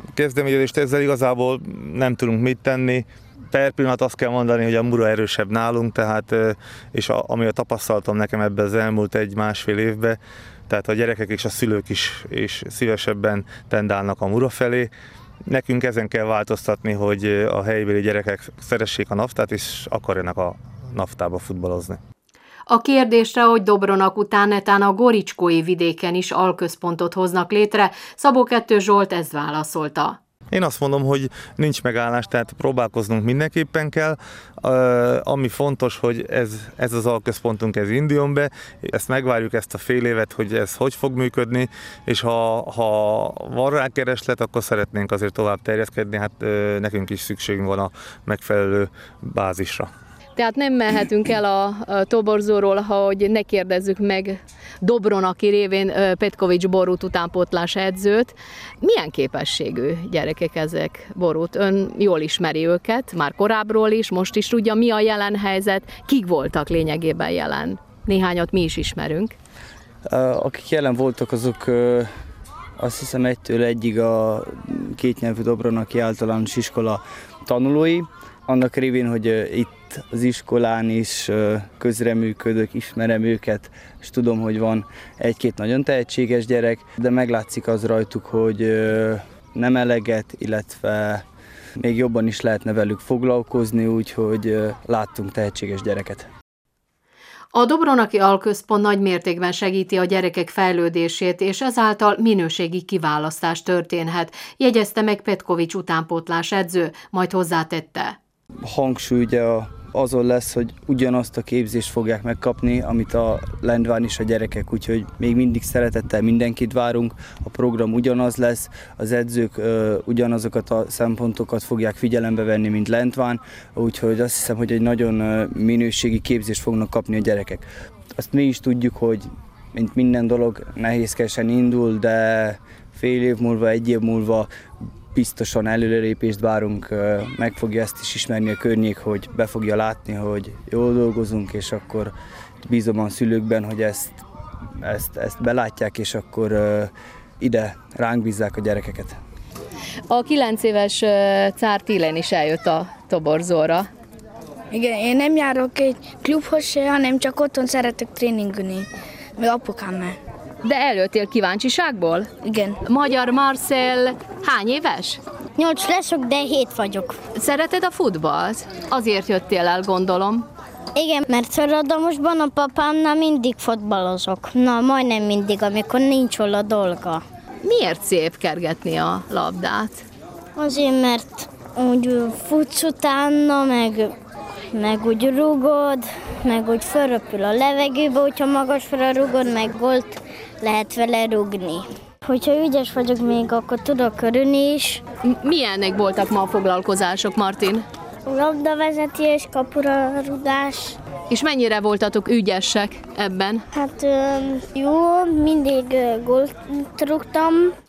kezdeményezést, ezzel igazából nem tudunk mit tenni. Per pillanat azt kell mondani, hogy a mura erősebb nálunk, tehát, és a, ami a tapasztalatom nekem ebben az elmúlt egy-másfél évben, tehát a gyerekek és a szülők is és szívesebben tendálnak a mura felé. Nekünk ezen kell változtatni, hogy a helybeli gyerekek szeressék a naftát, és akarjanak a naftába futballozni. A kérdésre, hogy Dobronak után netán a Goricskói vidéken is alközpontot hoznak létre, Szabó Kettő Zsolt ezt válaszolta. Én azt mondom, hogy nincs megállás, tehát próbálkoznunk mindenképpen kell. Ami fontos, hogy ez, ez az alközpontunk, ez induljon be, ezt megvárjuk ezt a fél évet, hogy ez hogy fog működni, és ha, ha van rá kereslet, akkor szeretnénk azért tovább terjeszkedni, hát nekünk is szükségünk van a megfelelő bázisra. Tehát nem mehetünk el a, a toborzóról, hogy ne kérdezzük meg Dobron, aki révén Petkovics Borút utánpótlás edzőt. Milyen képességű gyerekek ezek, Borút? Ön jól ismeri őket, már korábbról is, most is tudja, mi a jelen helyzet, kik voltak lényegében jelen. Néhányat mi is ismerünk. Akik jelen voltak, azok azt hiszem egytől egyig a kétnyelvű Dobronaki általános iskola tanulói, annak révén, hogy itt az iskolán is közreműködök, ismerem őket, és tudom, hogy van egy-két nagyon tehetséges gyerek, de meglátszik az rajtuk, hogy nem eleget, illetve még jobban is lehetne velük foglalkozni, úgyhogy láttunk tehetséges gyereket. A Dobronaki Alközpont nagy mértékben segíti a gyerekek fejlődését, és ezáltal minőségi kiválasztás történhet, jegyezte meg Petkovics utánpótlás edző, majd hozzátette hangsúly ugye azon lesz, hogy ugyanazt a képzést fogják megkapni, amit a Lendván is a gyerekek, úgyhogy még mindig szeretettel mindenkit várunk, a program ugyanaz lesz, az edzők ö, ugyanazokat a szempontokat fogják figyelembe venni, mint Lendván, úgyhogy azt hiszem, hogy egy nagyon minőségi képzést fognak kapni a gyerekek. Azt mi is tudjuk, hogy mint minden dolog nehézkesen indul, de fél év múlva, egy év múlva biztosan előrelépést várunk, meg fogja ezt is ismerni a környék, hogy be fogja látni, hogy jól dolgozunk, és akkor bízom a szülőkben, hogy ezt, ezt, ezt belátják, és akkor ide ránk bízzák a gyerekeket. A kilenc éves Cár Tilen is eljött a toborzóra. Igen, én nem járok egy klubhoz se, hanem csak otthon szeretek tréningülni, meg apukámmel. De előttél kíváncsiságból? Igen. Magyar Marcel hány éves? Nyolc leszok, de hét vagyok. Szereted a futballt? Azért jöttél el, gondolom. Igen, mert Szaradomosban a papámnál mindig fotbalozok. Na, majdnem mindig, amikor nincs hol a dolga. Miért szép kergetni a labdát? Azért, mert úgy futsz utána, meg, meg úgy rugod, meg úgy fölröpül a levegőbe, hogyha magasra rugod, meg volt lehet vele rugni. Hogyha ügyes vagyok még, akkor tudok örülni is. Milyenek voltak ma a foglalkozások, Martin? Labdavezetés, kapura rugás. És mennyire voltatok ügyesek ebben? Hát jó, mindig gólt rúgtam.